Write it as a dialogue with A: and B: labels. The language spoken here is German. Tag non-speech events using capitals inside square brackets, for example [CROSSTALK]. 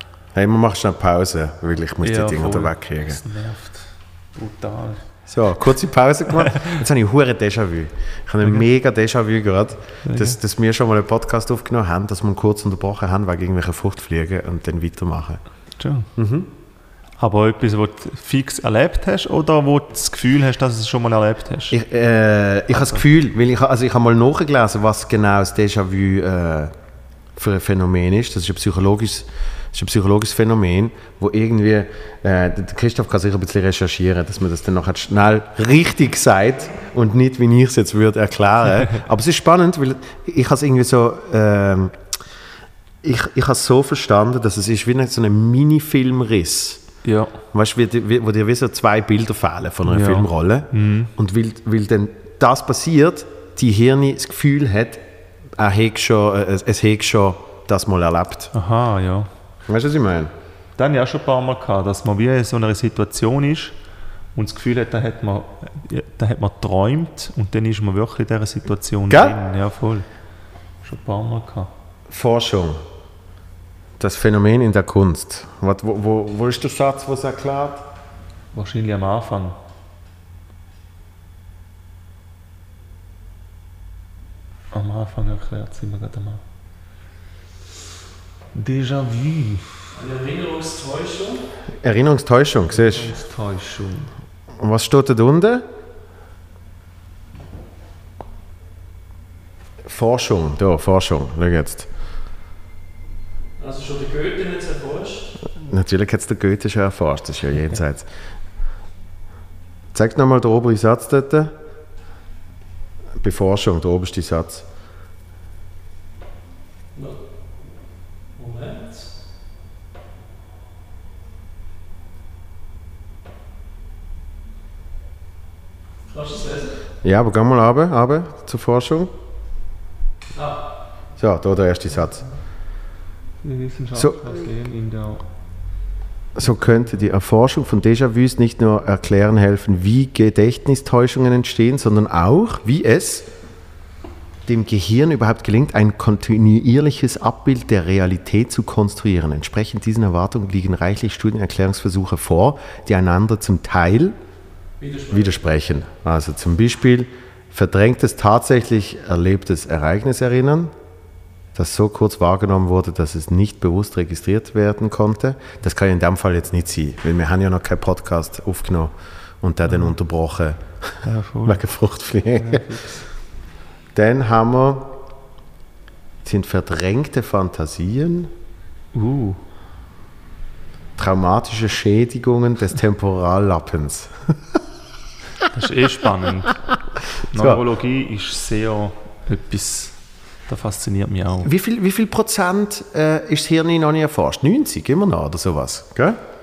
A: Hey, wir machen schnell Pause, weil ich muss
B: Ja,
A: die Dinger
B: voll.
A: da wegkriegen.
B: Das nervt. Brutal.
A: So, kurze Pause gemacht. [LAUGHS] Jetzt habe ich hure Déjà-vu. Ich habe ein mega Déjà-vu gerade, dass, dass wir schon mal einen Podcast aufgenommen haben, dass wir ihn kurz unterbrochen haben wegen irgendwelcher Fruchtfliegen und dann weitermachen.
B: Schon.
A: Mhm.
B: Aber etwas, was du fix erlebt hast oder wo du das Gefühl hast, dass du es schon mal erlebt hast?
A: Ich, äh, ich habe das Gefühl, weil ich, also ich habe mal nachgelesen, was genau das Déjà-vu äh, für ein Phänomen ist. Das ist ein psychologisches, das ist ein psychologisches Phänomen, wo irgendwie, äh, Christoph kann sicher ein bisschen recherchieren, dass man das dann nachher schnell richtig sagt und nicht, wie ich es jetzt würde, erklären. [LAUGHS] Aber es ist spannend, weil ich habe es irgendwie so, ähm, ich, ich habe es so verstanden, dass es ist wie so ein Mini-Filmriss.
B: ja.
A: Weißt du, wo dir wie so zwei Bilder fehlen von einer
B: Ja.
A: Filmrolle. Und weil, weil dann das passiert, die Hirn das Gefühl hat, er hat schon, äh, es, es hat schon das mal erlebt.
B: Aha, ja.
A: Weißt du, was ich meine?
B: Dann auch schon ein paar Mal gehabt, dass man wie in so einer Situation ist und das Gefühl hat, da hat man, ja, da hat man geträumt und dann ist man wirklich in dieser Situation
A: Gell?
B: drin. Ja, voll. Schon ein paar Mal gehabt.
A: Forschung. Das Phänomen in der Kunst. Was, wo, wo, wo ist der Satz, was erklärt?
B: Wahrscheinlich am Anfang. Am Anfang erklärt sie mir gerade mal. Déjà-vu.
C: Eine Erinnerungstäuschung?
A: Erinnerungstäuschung, siehst du? Und was steht da unten? Forschung, da, Forschung. Schau jetzt.
C: Also schon der Goethe nicht erforscht?
A: Natürlich hat es der Goethe schon erforscht, das ist ja jenseits. Zeig nochmal den oberen Satz dort. Beforschung, der oberste Satz.
C: Moment. Es lesen?
A: Ja, aber geh mal runter, runter zur Forschung.
C: Ah,
A: So, da der erste Satz.
B: Die Wissenschaft
A: So.
B: in der
A: So könnte die Erforschung von Déjà-vus nicht nur erklären helfen, wie Gedächtnistäuschungen entstehen, sondern auch, wie es dem Gehirn überhaupt gelingt, ein kontinuierliches Abbild der Realität zu konstruieren. Entsprechend diesen Erwartungen liegen reichlich Studienerklärungsversuche vor, die einander zum Teil. Widersprechen. Also zum Beispiel verdrängtes tatsächlich erlebtes Ereignis erinnern, das so kurz wahrgenommen wurde, dass es nicht bewusst registriert werden konnte. Das kann ja in dem Fall jetzt nicht sein, weil wir haben ja noch keinen Podcast aufgenommen und der dann unterbrochen
B: Ja, [LAUGHS]
A: wegen Fruchtfliegen. Dann haben wir sind verdrängte Fantasien,
B: Uh,
A: traumatische Schädigungen des Temporallappens. [LAUGHS]
B: das ist eh spannend. [LAUGHS] Neurologie ist sehr etwas, das fasziniert mich auch.
A: Wie viel, wie viel Prozent äh, ist das Hirn noch nicht erforscht? 90 immer noch oder sowas? Gell?